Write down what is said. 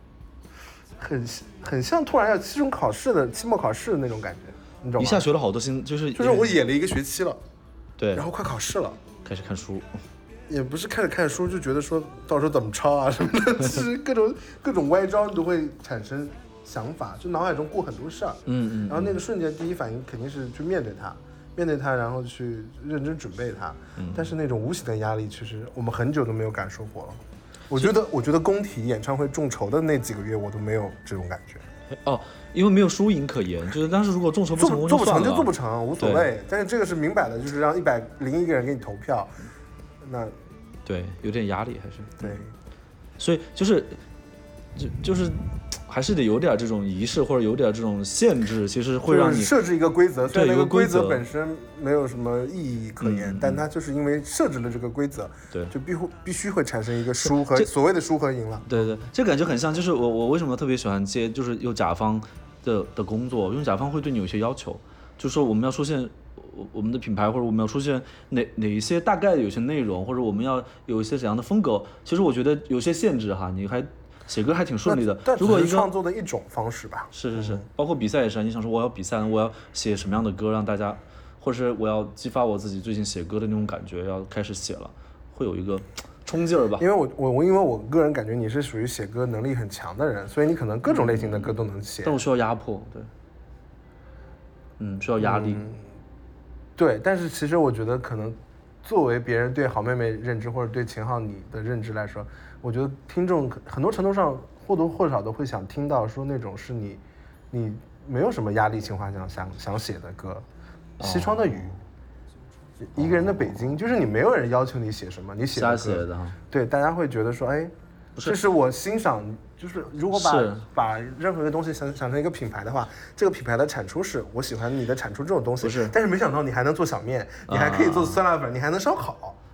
很很像突然要期中考试的期末考试的那种感觉，你懂一吗？下学了好多新，就是就是我演了一个学期了，对，然后快考试了。开始看书，也不是开始看书就觉得说到时候怎么抄啊什么的，就是各种各种歪招，你都会产生想法，就脑海中过很多事儿。嗯嗯然后那个瞬间第一反应肯定是去面对它，面对它，然后去认真准备它。嗯但是那种无形的压力，其实我们很久都没有感受过了。我觉得，我觉得工体演唱会众筹的那几个月，我都没有这种感觉。哦，因为没有输赢可言，就是当时如果众筹不做成不功做不算成了，就做不成，无所谓。但是这个是明摆的，就是让一百零一个人给你投票，那对，有点压力还是，对。所以就是就就是还是得有点这种仪式或者有点这种限制，其实会让就你是设置一个规则，虽然对那有个个规规则则嗯本身没有什么意义可言，但它就是因为设置了这个规则，对就必会必须会产生一个输和这所谓的输和赢了。对对，这感觉很像，就是我我为什么特别喜欢接，就是有甲方的的工作，因为甲方会对你有一些要求，就说我们要出现我我们的品牌，或者我们要出现哪哪一些大概的有些内容，或者我们要有一些怎样的风格。其实我觉得有些限制哈，你还写歌还挺顺利的那但。如果只一是个创作的一种方式吧，是是是，包括比赛也是啊，你想说我要比赛，我要写什么样的歌让大家，或者是我要激发我自己最近写歌的那种感觉，要开始写了，会有一个冲劲儿吧因。为我我我因为我个人感觉你是属于写歌能力很强的人，所以你可能各种类型的歌都能写。但我需要压迫，对，嗯，需要压力，对，但是其实我觉得可能作为别人对好妹妹认知或者对秦昊你的认知来说，我觉得听众可很多程度上或多或少都会想听到说那种是你你没有什么压力情况下想想写的歌，《哦西窗的雨》一个人的北京》，就是你没有人要求你写什么，你写瞎的写歌，的哈。对，大家会觉得说，哎，这是我欣赏，就是如果是把把任何一个东西想想成一个品牌的话，这个品牌的产出是我喜欢你的产出这种东西，不是啊但是没想到你还能做小面，你还可以做酸辣粉，你还能烧烤，